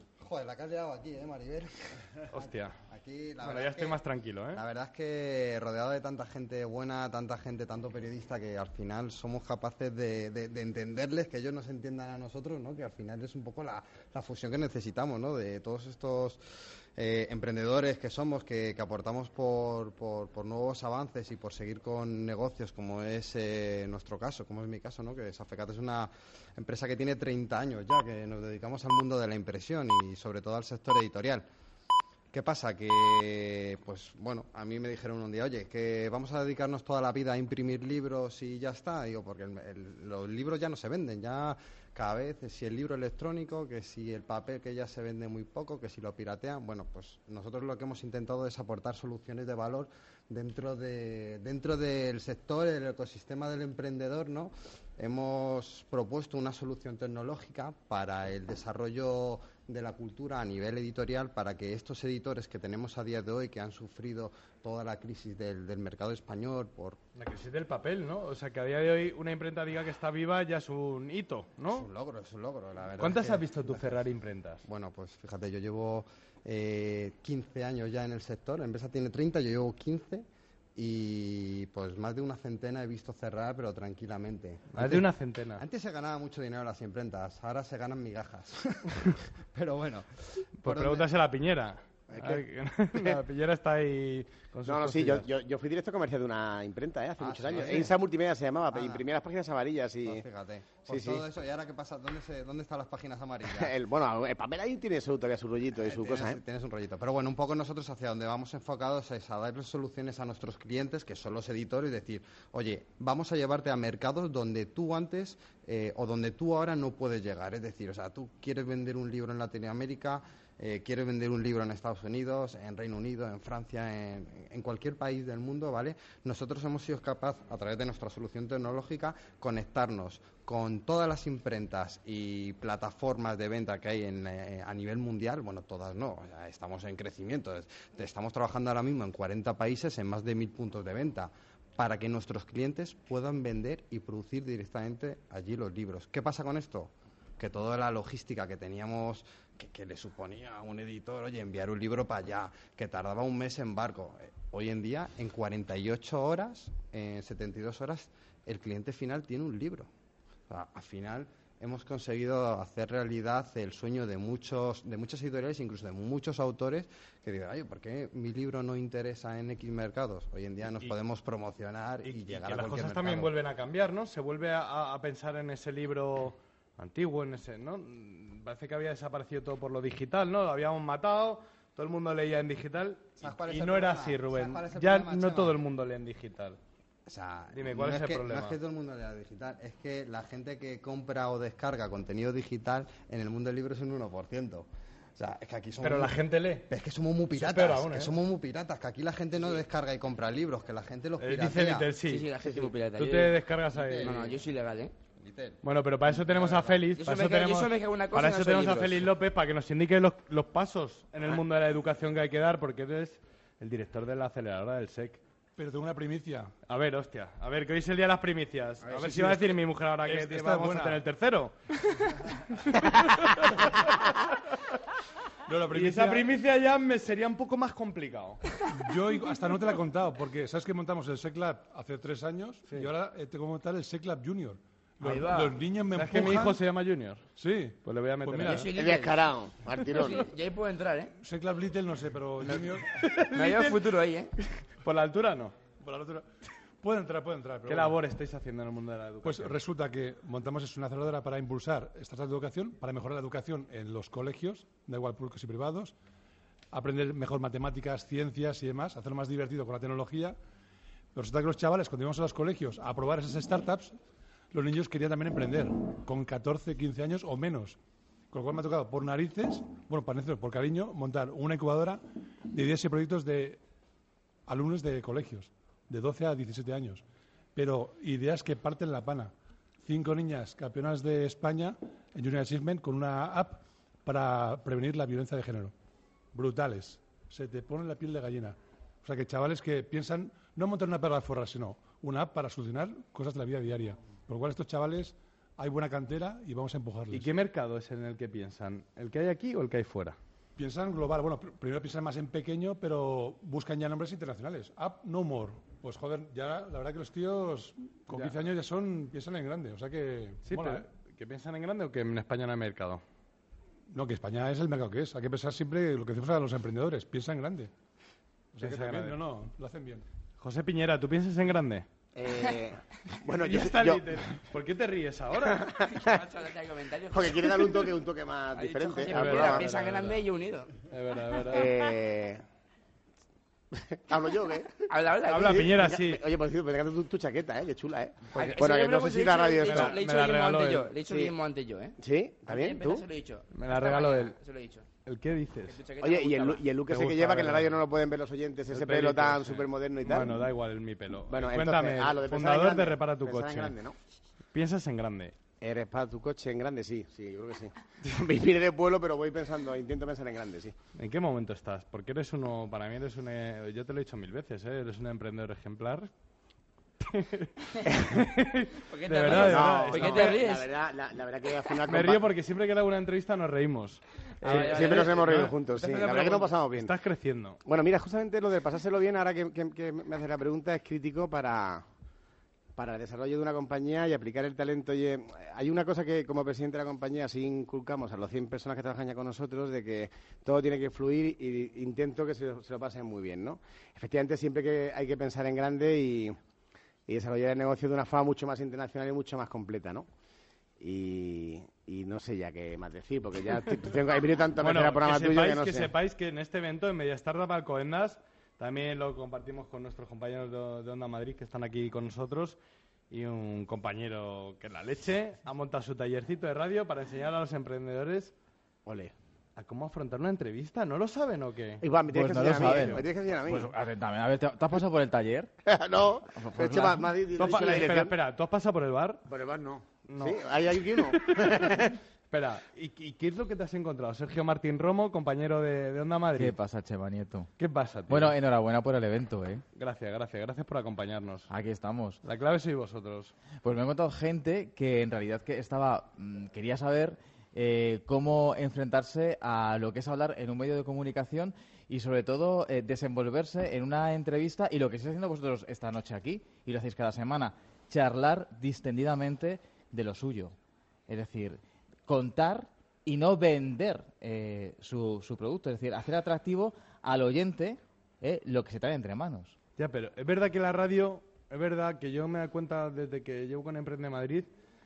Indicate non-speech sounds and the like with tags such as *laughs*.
Joder, la que has liado aquí, ¿eh, Maribel? Hostia. Aquí, bueno, la verdad ya es estoy que- más tranquilo, ¿eh? La verdad es que rodeado de tanta gente buena, tanta gente, tanto periodista, que al final somos capaces de, de- de entenderles, que ellos nos entiendan a nosotros, ¿no? Que al final es un poco la, la fusión que necesitamos, ¿no? De todos estos eh, emprendedores que somos, que, que aportamos por, por- por nuevos avances y por seguir con negocios, como es eh, nuestro caso, como es mi caso, ¿no? Que Safecat es una empresa que tiene 30 años ya, que nos dedicamos al mundo de la impresión y sobre todo al sector editorial. ¿Qué pasa? Que, pues bueno, a mí me dijeron un día, oye, que vamos a dedicarnos toda la vida a imprimir libros y ya está. Digo, porque el- el- los libros ya no se venden, ya cada vez, si el libro electrónico, que si el papel que ya se vende muy poco, que si lo piratean. Bueno, pues nosotros lo que hemos intentado es aportar soluciones de valor dentro, de, dentro del sector, el ecosistema del emprendedor, ¿no? Hemos propuesto una solución tecnológica para el desarrollo de la cultura a nivel editorial para que estos editores que tenemos a día de hoy, que han sufrido toda la crisis del, del mercado español por La crisis del papel, ¿no? O sea, que a día de hoy una imprenta diga que está viva ya es un hito, ¿no? Es un logro, es un logro, la verdad. ¿Cuántas es que- has visto tú Ferrari imprentas? Bueno, pues fíjate, yo llevo eh, 15 años ya en el sector, la empresa tiene 30, yo llevo 15 y pues más de una centena he visto cerrar, pero tranquilamente. Más de una centena. Antes se ganaba mucho dinero en las imprentas, ahora se ganan *laughs* migajas. pero bueno. ¿por Pues dónde? pregúntasela a Piñera. ¿Eh, A ver, *laughs* qué? La Piñera está ahí con sus No, no, sí, yo, cosillas. yo, yo fui directo comercial de una imprenta, ¿eh? Hace Ah, muchos sí, años. sí. Ensa Multimedia se llamaba, Ah. imprimía las páginas amarillas y... Pues fíjate. Por Sí, sí. todo eso, ¿y ahora qué pasa? ¿Dónde, se, dónde están las páginas amarillas? *laughs* El, bueno, el papel ahí tiene su, todavía su rollito y su tienes, cosa, ¿eh? tienes un rollito. Pero bueno, un poco nosotros hacia donde vamos enfocados es a darles soluciones a nuestros clientes, que son los editores, y decir, oye, vamos a llevarte a mercados donde tú antes eh, o donde tú ahora no puedes llegar. Es decir, o sea, tú quieres vender un libro en Latinoamérica, eh, quieres vender un libro en Estados Unidos, en Reino Unido, en Francia, en, en cualquier país del mundo, ¿vale? Nosotros hemos sido capaces, a través de nuestra solución tecnológica, conectarnos con todas las imprentas y plataformas de venta que hay en, eh, a nivel mundial, bueno, todas no, o sea, estamos en crecimiento, es- estamos trabajando ahora mismo en 40 países en más de mil puntos de venta para que nuestros clientes puedan vender y producir directamente allí los libros. ¿Qué pasa con esto? que toda la logística que teníamos, que, que le suponía a un editor, oye, enviar un libro para allá, que tardaba un mes en barco. eh, Hoy en día, en 48 horas, en 72 horas, el cliente final tiene un libro. O sea, al final hemos conseguido hacer realidad el sueño de muchos, de muchas editoriales, incluso de muchos autores, que digan, oye, ¿por qué mi libro no interesa en X mercados? Hoy en día nos Y- podemos promocionar y, y que llegar a las cualquier cosas también mercado. vuelven a cambiar, ¿no? Se vuelve a, a pensar en ese libro antiguo, en ese, ¿no? Mm, Parece que había desaparecido todo por lo digital, ¿no? Lo habíamos matado, todo el mundo leía en digital y, ¿Sabes cuál es y el no era problema? así, Rubén. ¿Sabes cuál es el Ya problema, no Chema? todo el mundo lee en digital. O sea, Dime, ¿cuál no es el que, problema? No es que todo el mundo lea digital, es que la gente que compra o descarga contenido digital en el mundo del libro es un 1%. O sea, es que aquí somos Pero la muy- gente lee. Es que somos muy Eso es piratas, peor aún, que ¿eh? *laughs* somos muy piratas, que aquí la gente no descarga y compra libros, que la gente los Eh, piratea. dice Little, sí. Sí, sí, la gente es muy pirata. Tú Yo- te descargas ahí. No, no, yo soy legal, ¿eh? Bueno, pero para eso tenemos a Félix. Yo Para solo eso me quedo- yo tenemos, solo me quedo una cosa, para no eso soy tenemos a libros. Félix López para que nos indique los, los pasos en el Ah. mundo de la educación que hay que dar, porque eres el director de la aceleradora del SEC. Pero tengo una primicia. A ver, hostia. A ver, que hoy es el día de las primicias. A ver, ver, sí, si sí, va a esta- decir mi mujer ahora que esta te- es vamos buena. a tener el tercero. No, la Y primicia, esa primicia ya me sería un poco más complicado. *laughs* yo i- hasta no te la he contado, porque sabes que montamos el SECLAB hace tres años y ahora eh, tengo que montar el SECLAB Junior. Los, Ahí va. los niños me ¿Sabes empujan. que mi hijo se llama Junior? Sí. Pues le voy a meter mira, ahí. Yo soy El descarado, Martirón. *laughs* Yo soy- Yo ahí puedo *laughs* entrar, ¿eh? SECLAB Little no sé, pero Junior... Me veo futuro ahí, ¿eh? Por la altura no. Por la altura. Puede entrar, puede entrar. pero ¿Qué bueno. labor estáis haciendo en el mundo de la Pues educación? resulta que montamos es una aceleradora para impulsar esta de educación, para mejorar la educación en los colegios, da igual públicos y privados, aprender mejor matemáticas, ciencias y demás, hacerlo más divertido con la tecnología. Pero resulta que los chavales, cuando íbamos a los colegios a probar esas startups, los niños querían también emprender, con 14, 15 años o menos. Con lo cual me ha tocado por narices, bueno, por narices, por cariño, montar una incubadora de ideas y proyectos de alumnos de colegios, de 12 a 17 años. Pero ideas que parten la pana. Cinco niñas campeonas de España en Junior Achievement con una app para prevenir la violencia de género. Brutales. Se te pone la piel de gallina. O sea que chavales que piensan no montar una perra forra, sino una app para solucionar cosas de la vida diaria. Por lo cual estos chavales hay buena cantera y vamos a empujarles. ¿Y qué mercado es en el que piensan? ¿El que hay aquí o el que hay fuera? Piensan global, bueno, pr- primero piensan más en pequeño, pero buscan ya nombres internacionales. Up No More. Pues joder, ya la verdad que los tíos con Ya. 15 años ya son, piensan en grande, o sea que... Sí, mola, pero ¿eh? ¿que piensan en grande o que en España no hay mercado? No, que España es el mercado que es, hay que pensar siempre lo que decimos a los emprendedores, piensa en grande. O sea Piensa que en también, grande. no, no, lo hacen bien. José Piñera, ¿tú piensas en grande? *laughs* Eh, bueno, ya yo- está el yo- ítem. ¿Por qué te *laughs* ríes ahora? Porque quiere dar un toque, un toque más Ha dicho diferente. José al Manuel, programa. piensa grande y unido. Es verdad, es verdad. Eh, Hablo yo, ¿qué? Habla, habla. Habla, Piñera, Venga, sí. Pues pe- Oye, por cierto, me dejaste tu, tu chaqueta, ¿eh? Qué chula, ¿eh? Ay, bueno, eso que yo no creo sé que si le la he radio dicho- está. Le he dicho lo mismo antes yo, le he dicho lo Sí. mismo antes yo, ¿eh? ¿Sí? También, ¿También? pero ¿Tú? se lo he dicho. Me la regaló él. Se lo he dicho. ¿El qué dices? Oye, y el, lu- y el look Me ese que gusta, lleva, que en la ¿verdad? radio no lo pueden ver los oyentes, El ese pelo pelito, tan sí. súper moderno y tal. Bueno, da igual, el mi pelo. Bueno, Y cuéntame, entonces, ah, lo de pensar en fundador de grande. Repara tu Pensar en coche. grande, ¿no? Piensas en grande. Eres para tu coche en grande, sí, sí, *laughs* yo creo que sí. Viviré de pueblo, pero voy pensando, intento pensar en grande, sí. ¿En qué momento estás? Porque eres uno, para mí eres un, eh, yo te lo he dicho mil veces, ¿eh? eres un emprendedor ejemplar. ¿Por de verdad, de verdad. No, estamos- no, La verdad, la, la verdad que al final... Me compa- río porque siempre que le hago una entrevista nos reímos. Ah, vale, siempre nos hemos reído juntos, sí. Te hace La verdad que nos pregunta. pasamos bien. Estás creciendo. Bueno, mira, justamente lo de pasárselo bien, ahora que, que- que me haces la pregunta, es crítico para, para el desarrollo de una compañía y aplicar el talento. Y, eh, hay una cosa que como presidente de la compañía sí inculcamos a los 100 personas que trabajan ya con nosotros, de que todo tiene que fluir y intento que se, lo- se lo pasen muy bien, ¿no? Efectivamente, siempre que hay que pensar en grande y, y desarrollar el negocio de una forma mucho más internacional y mucho más completa, ¿no? Y, y no sé ya qué más decir, porque ya te- tengo, he venido tantas Bueno, veces al programa que tuyo sepáis, que no que sé. sepáis que en este evento, en Media Startup Alcobendas, también lo compartimos con nuestros compañeros de, de Onda Madrid que están aquí con nosotros. Y un compañero que es la leche ha montado su tallercito de radio para enseñar a los emprendedores a cómo afrontar una entrevista. ¿No lo saben o qué? Igual, me tienes Pues no que lo enseñar a mí. saben. Me tienes que enseñar a mí. Pues, a ver, dame, a ver, ¿te, te has pasado por *laughs* el taller? no, Pues de hecho, claro. me ha dicho Tú has la pa- espera, dirección. Espera, ¿tú has pasado por el bar? Por el bar no. No. Sí, hay aquí uno. *laughs* Espera, ¿y, y qué es lo que te has encontrado? Sergio Martín Romo, compañero de, de Onda Madrid. ¿Qué pasa, Chema Nieto? ¿Qué pasa, tío? Bueno, enhorabuena por el evento, ¿eh? Gracias, gracias, gracias por acompañarnos. Aquí estamos. La clave sois vosotros. Pues me he encontrado gente que en realidad que estaba mm, quería saber eh, cómo enfrentarse a lo que es hablar en un medio de comunicación y sobre todo eh, desenvolverse en una entrevista y lo que estáis haciendo vosotros esta noche aquí y lo hacéis cada semana, charlar distendidamente de lo suyo. Es decir, contar y no vender eh, su, su producto. Es decir, hacer atractivo al oyente eh, lo que se trae entre manos. Ya, pero es verdad que la radio, es verdad que yo me doy cuenta desde que llevo con Emprende Madrid